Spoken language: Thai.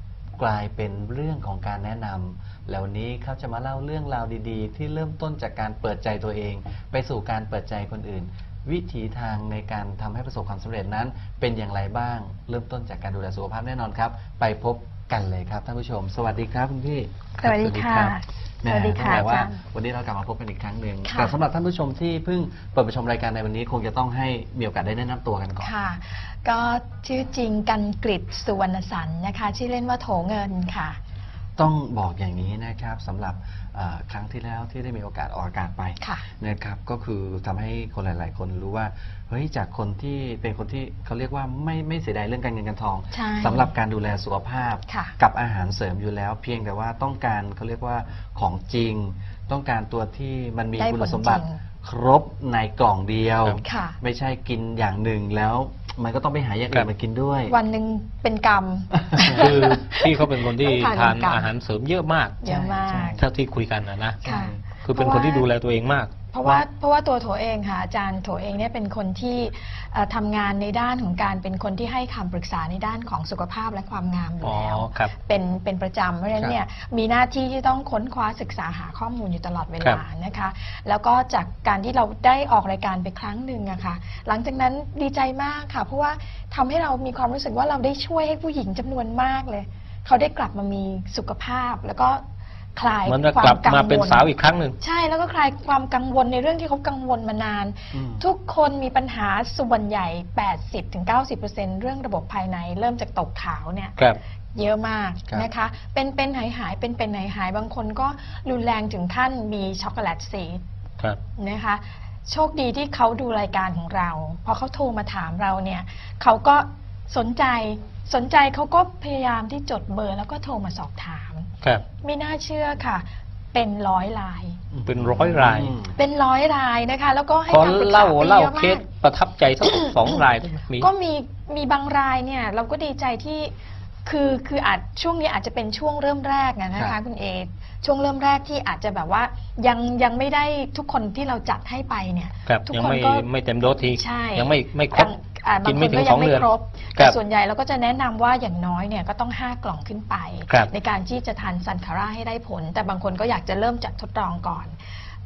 กลายเป็นเรื่องของการแนะนำแล้ววันนี้เขาจะมาเล่าเรื่องราวดีๆ ที่เริ่มต้นจากการเปิดใจตัวเอง ไปสู่การเปิดใจคนอื่น วิถีทางในการทำให้ประสบความสำเร็จนั้น เป็นอย่างไรบ้าง เริ่มต้นจากการดูแลสุขภาพแน่นอนครับ ไปพบกันเลยครับท่านผู้ชม สวัสดีครับคุณพี่สวัสดีค่ะ รับสวัสดี ค่ะแหมต้องบอกว่าอาจารย์วันนี้เรากลับมาพบกันอีกครั้งหนึ่งค่ะ แต่สำหรับท่านผู้ชมที่เพิ่งเปิดไปชมรายการในวันนี้ คงจะต้องให้มีโอกาสได้แนะนำตัวกันก่อน ค่ะ ก็ชื่อจริงกันกริตสุวรรณสันนะคะ ชื่อเล่นว่าโถเงินค่ะ ต้องบอกอย่างนี้นะครับสำหรับเอ่อครั้งที่แล้วที่ได้มีโอกาสออกอากาศไปค่ะนะครับก็คือทำให้คนหลาย ๆ คนรู้ว่าเฮ้ยจากคนที่เป็นคนที่เขาเรียกว่าไม่ไม่เสียดายเรื่องการเงินการทองใช่สำหรับการดูแลสุขภาพค่ะกับอาหารเสริมอยู่แล้ว เพียงแต่ว่าต้องการเขาเรียกว่าของจริง ต้องการตัวที่มันมีได้คุณผลสมบัติจริงครบในกล่องเดียวค่ะไม่ใช่กินอย่างหนึ่งแล้ว มันก็ต้องไปหาอย่างอื่นมากินด้วย วันหนึ่งเป็นกรรม คือพี่เขาเป็นคนที่ต้องทาทานนกับอาหารเสริมเยอะมากเยอะมากใช่เท่าที่คุยกันนะนะค่ะ คือเป็นคนที่ดูแลตัวเองมาก เพราะว่าเพราะว่าตัวโถเองค่ะอาจารย์โถเองเนี่ยเป็นคนที่เอ่อทำงานในด้านของการเป็นคนที่ให้คำปรึกษาในด้านของสุขภาพและความงามอยู่อ๋อแล้วครับ เป็นเป็นประจำเพราะฉะนั้นเนี่ยมีหน้าที่ที่ต้องค้นคว้าศึกษาหาข้อมูลอยู่ตลอดเวครัลาบนะคะ แล้วก็จากการที่เราได้ออกรายการไปครั้งหนึ่งอะค่ะ หลังจากนั้นดีใจมากค่ะ เพราะว่าทำให้เรามีความรู้สึกว่าเราได้ช่วยให้ผู้หญิงจำนวนมากเลย เขาได้กลับมามีสุขภาพแล้วก็ คลายเหมันจะควากลับกังมาเป็นวลสาวอีกครั้งหนึ่งใช่แล้วก็คลายความกังวลในเรื่องที่เขากังวลมานานอืมทุกคนมีปัญหาส่วนใหญ่ 80-90%เรื่องระบบภายในเริ่มจากตกขาวเนี่ยครับเยอะมากครับนะคะ เป็นเป็นหายหายเป็นเป็นหายหายบางคนก็รุนแรงถึงขั้นมีช็อกโกแลตซีดครับนะคะโชคดีที่เขาดูรายการของเรา พอเขาโทรมาถามเราเนี่ยเขาก็สนใจสนใจเขาก็พยายามที่จดเบอร์แล้วก็โทรมาสอบถาม ครับ ไม่น่าเชื่อค่ะ เป็นร้อยราย เป็นร้อยรายอืมเป็นร้อยรายนะคะ แล้วก็ให้ขอคำปรึกษาเล่าไปเล่าเยอะเคมาสก ประทับใจสัก สองรายได้ไหมมี ก็มีมีบางรายเนี่ยเราก็ดีใจที่คือคืออาจช่วงนี้อาจจะเป็นช่วงเริ่มแรกอะนะครัคะบคุณเอช่วงเริ่มแรกที่อาจจะแบบว่ายังยังไม่ได้ทุกคนที่เราจัดให้ไปเนี่ย ครับทุกยังคนไม่ก็ไม่เต็มโดสทีใช่ยังไม่ไม่ครบยัง อ่ากิบางนคไม่นถึงก็ยัสองไม่เดือนครบครัแต่บส่วนใหญ่เราก็จะแนะนำว่าอย่างน้อยเนี่ยก็ต้อง 5 กล่องขึ้นไปครับในการที่จะทานซันคาร่าให้ได้ผล แต่บางคนก็อยากจะเริ่มจากทดลองก่อน